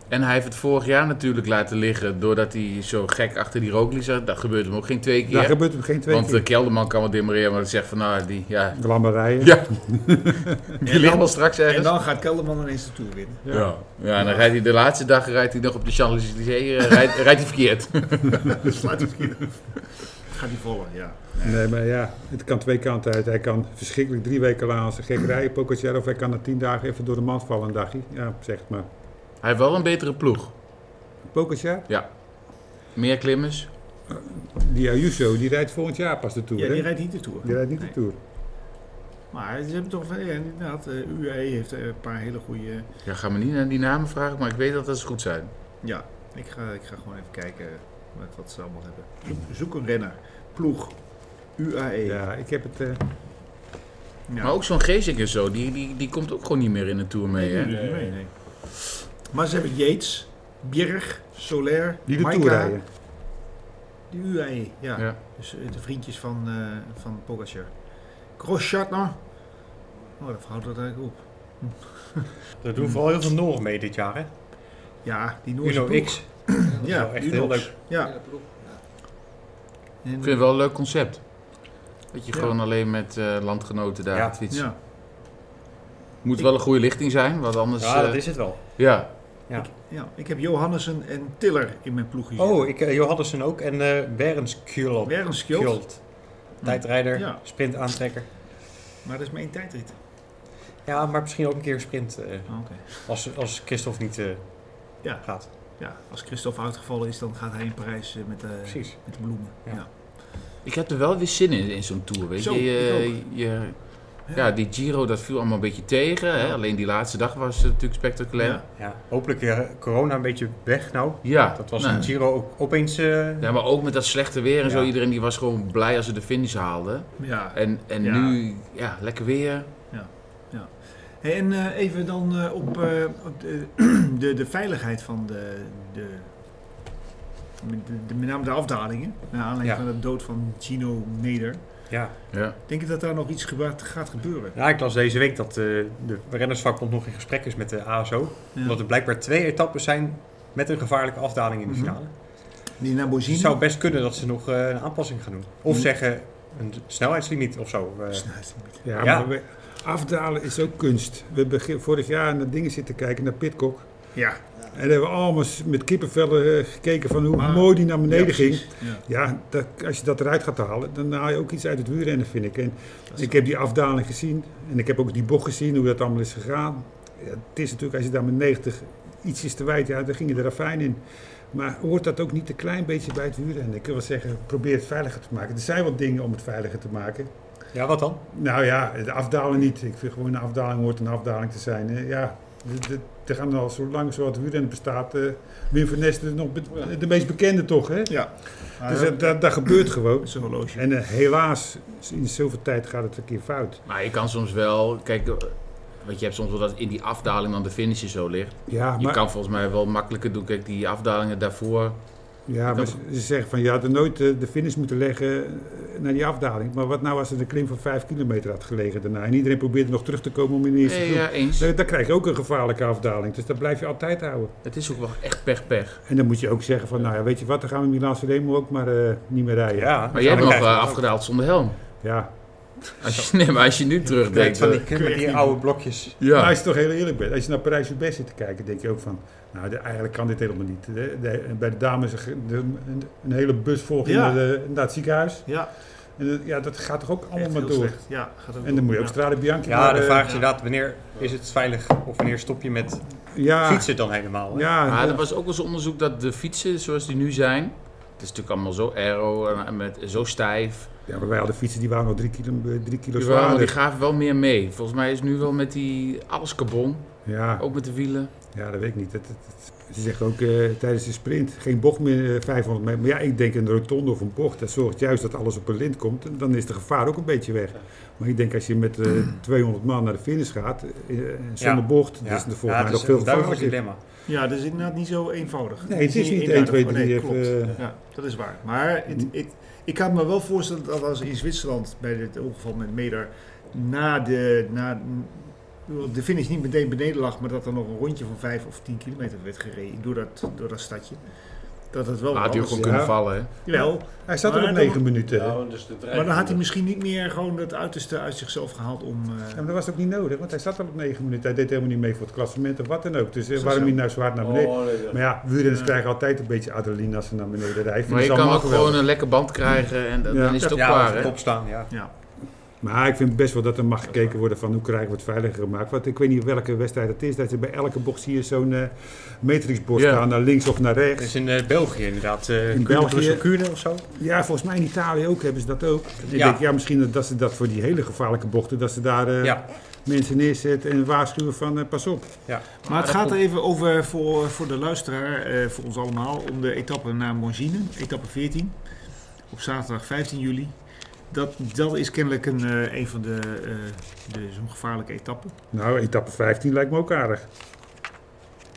En hij heeft het vorig jaar natuurlijk laten liggen doordat hij zo gek achter die rooklie zat. Dat gebeurt hem ook geen twee keer. Daar gebeurt het geen twee want de keer. kelderman kan wel demoreren, maar dat zegt van nou, die, ja, De lammen rijden. Ja. die ligt wel straks En ergens. dan gaat Kelderman ineens de Tour winnen. Ja. Ja. ja, en dan rijdt hij de laatste dag rijdt hij nog op de Champs-Élysées, eh, rijdt, rijdt hij verkeerd. Dus Gaat die volgen, ja. Nee, maar ja, het kan twee kanten uit. Hij kan verschrikkelijk drie weken lang als een gek rijden, Pogacar, of hij kan na tien dagen even door de mand vallen een dagje. Ja, zeg het maar. Hij heeft wel een betere ploeg. Pogacar, Meer klimmers. die Ayuso, die rijdt volgend jaar pas de Tour, Ja, hè? die rijdt niet de Tour. Die rijdt niet Nee. de Tour. Maar ze hebben toch, ja, inderdaad, eh, UAE heeft eh, een paar hele goede... Ja, ga me niet naar die namen vragen, maar ik weet dat dat ze goed zijn. Ja, ik ga, ik ga gewoon even kijken met wat ze allemaal hebben. Zoek, zoek een renner, ploeg, UAE. Ja, ik heb het... eh, Ja. Maar ook zo'n Geesink en zo, die, die, die komt ook gewoon niet meer in de Tour mee. Hè? Nee, nee, nee. Maar ze hebben Yates, Bjerg, Soler, die de Tour Maika, rijden. de UAE. Ja. Ja. Dus eh, de vriendjes van, eh van Pogacar. Grosschartner. Oh, dat houdt dat eigenlijk op. Er doen vooral heel veel Noren mee dit jaar, hè? Ja, die Noorse Uno ploeg. X. Ja, wel echt heel Unox. leuk. Ja. ploeg. En- Ik vind het wel een leuk concept. Dat je Ja. gewoon alleen met eh, landgenoten daar Ja. gaat fietsen. ja. Moet wel een goede lichting zijn, want anders... Ja, dat eh, is het wel. ja. ja, ik heb Johannessen en Tiller in mijn ploeg gezien. Oh, ik, eh, Johannessen ook en eh Berens Kjulop. Weer een skill, Kjult. Tijdrijder, Ja. sprintaantrekker. maar dat is mijn tijdrit. Ja, maar misschien ook een keer een sprint eh, Oh, Oké. als, als Christophe niet eh, Ja. gaat. Ja, als Christophe uitgevallen is, dan gaat hij in Parijs eh, met, de, Precies. met de bloemen. Ja. Ja. Ik heb er wel weer zin in, in zo'n Tour, weet Zo, je. ik je, je- ja, die Giro, dat viel allemaal een beetje tegen. Hè? Alleen die laatste dag was eh, natuurlijk spectaculair. Ja. Ja, hopelijk weer corona een beetje weg nou. Ja, Dat was nou, een Giro ook opeens... eh, Ja, maar ook met dat slechte weer en zo. Ja. Iedereen die was gewoon blij als ze de finish haalden. Ja. En, en Ja. nu, ja, lekker weer. Hey, en eh, even dan eh, op, eh, op de, de, de veiligheid van de, de, de, de- met name de afdalingen. Naar aanleiding Ja. van de dood van Gino Neder. ja. Ja. Denk je dat daar nog iets geba- gaat gebeuren? ja, ik las deze week dat eh, de rennersvakbond nog in gesprek is met de ASO. Ja. Omdat er blijkbaar twee etappes zijn met een gevaarlijke afdaling in de Mhm. finale. Die Dus Nabozini? het zou best kunnen dat ze nog eh, een aanpassing gaan doen. Of Mhm. zeggen een snelheidslimiet of zo. eh. Snuit. Ja, Ja. maar we- afdalen is ook kunst. We hebben vorig jaar naar dingen zitten kijken, naar Pitcock. Ja, En hebben we allemaal s- met kippenvellen eh, gekeken van hoe Maar- mooi die naar beneden Ah. Ja, ging. precies. Ja. Ja, dat, als je dat eruit gaat halen, dan haal je ook iets uit het wielrennen, vind ik. En Dat is- ik heb die afdaling gezien en ik heb ook die bocht gezien, hoe dat allemaal is gegaan. Ja, het is natuurlijk, als je daar met 90 ietsjes te wijd, ja, dan ging je de ravijn in. Maar hoort dat ook niet een klein beetje bij het wielrennen? Ik wil zeggen, probeer het veiliger te maken. Er zijn wat dingen om het veiliger te maken. Ja, wat dan? Nou ja, de afdaling niet. Ik vind gewoon een afdaling hoort een afdaling te zijn. Eh, Ja, de- de- er gaan al zo lang zoals het wielrennen bestaat. eh Wim van Nes is nog be- de meest bekende toch, hè? Ja. Dus dat, dat, dat gebeurt gewoon. Zo'n horloge. En eh, helaas, in zoveel tijd gaat het een keer fout. Maar je kan soms wel, kijk, eh, want je hebt soms wel dat in die afdaling dan de finish zo ligt. Ja, Je maar, kan volgens mij wel makkelijker doen. Kijk, die afdalingen daarvoor. ja, maar ze, ze zeggen van, je had er nooit eh, de finish moeten leggen eh, naar die afdaling. Maar wat nou als er een klim van vijf kilometer had gelegen daarna? En iedereen probeerde nog terug te komen om in de eerste Nee, groep. ja, eens. Dan, dan krijg je ook een gevaarlijke afdaling. Dus dat blijf je altijd houden. Het is ook wel echt pech-pech. En dan moet je ook zeggen van, nou ja, weet je wat, dan gaan we Milaan Remo ook maar eh, niet meer rijden. Ja. Maar jij hebt nog krijg je eh, dat afgedaald zonder helm. Ja. Als je, nee, maar als je nu terugdenkt. Van die, eh, met die oude blokjes. Maar ja. als je toch heel eerlijk bent, als je naar parijs best zit te kijken, denk je ook van, nou, de- eigenlijk kan dit helemaal niet. De- de- bij de dames een, de- een, een hele bus volgt Ja. naar, de- naar het ziekenhuis. Ja, En dat- ja, dat gaat toch ook allemaal echt maar heel door. slecht. Ja, gaat ook En dan door. moet je ook Ja. Strade Bianchi Ja, naar, de eh, vraag is inderdaad, wanneer is het veilig of wanneer stop je met ja, fietsen dan helemaal? hè? Ah. Ja, Maar ja. er was ook eens onderzoek dat de fietsen zoals die nu zijn. Het is natuurlijk allemaal zo aero en- en met, zo stijf. Ja, maar wij hadden fietsen die waren al drie kilo, eh, drie kilo Die, waren, die zwaarder. gaven wel meer mee. Volgens mij is nu wel met die alles carbon, Ja, ook met de wielen. Oh, ja, dat weet ik niet. Dat, dat- dat- ze zeggen ook eh, tijdens de sprint geen bocht meer eh, 500 meter. Maar ja, ik denk een rotonde of een bocht. Dat zorgt juist dat alles op een lint komt. En Dan is de gevaar ook een beetje weg. Maar ik denk als je met eh, 200 man naar de finish gaat, eh, zonder Ja. bocht, Ja. dus er Ja, volgens mij het nog is veel een duidelijk gevaarlijker. dilemma. Ja, dat is inderdaad niet zo eenvoudig. Nee, het is niet 1, 2, 3. eenvoudig. Nee, klopt. eh, Ja, dat is waar. Maar Mm. het, ik, ik kan me wel voorstellen dat als in Zwitserland bij dit ongeval met Meder na de, na, de finish niet meteen beneden lag, maar dat er nog een rondje van 5 of 10 kilometer werd gereden door dat, door dat stadje. Dat het wel Maar had hij ook gewoon ja. kunnen vallen. Hè? Wel, Hij staat er Maar op dan- 9 minuten. Ja, want dus de dreiging- maar dan had hij misschien niet meer gewoon het uiterste uit zichzelf gehaald om... eh, Ja, maar dat was ook niet nodig, want hij zat al op 9 minuten. Hij deed helemaal niet mee voor het klassement of wat dan ook. Dus eh, Zo, waarom zo. niet nou zwaar naar Oh, beneden? nee, dat- Maar ja, wielrenners krijgen altijd een beetje adrenaline als ze naar beneden rijden. Maar je Vinden ze kan allemaal ook gewoon geweldig. een lekker band krijgen en dan, Ja. dan is het ook Ja, klaar. op de hè? kop staan, ja. Maar ik vind best wel dat er mag gekeken worden van hoe krijgen we het veiliger gemaakt. Want ik weet niet welke wedstrijd het is. Dat je bij elke bocht zie je zo'n eh, matrixbord Ja. staan, naar links of naar Dat rechts. is in eh, België inderdaad. eh, In België. Brussel, Kuurne of zo. Ja, volgens mij in Italië ook hebben ze dat ook. Ik Ja. denk, ja, misschien dat ze dat voor die hele gevaarlijke bochten, dat ze daar eh, Ja. mensen neerzetten en waarschuwen van eh, pas op. Maar het gaat er even over voor, voor de luisteraar, eh, voor ons allemaal, om de etappe naar Mongine, etappe 14, op zaterdag 15 juli. Dat, dat is kennelijk een, eh, een van de, eh, de zo'n gevaarlijke etappen. Nou, etappe 15 lijkt me ook aardig.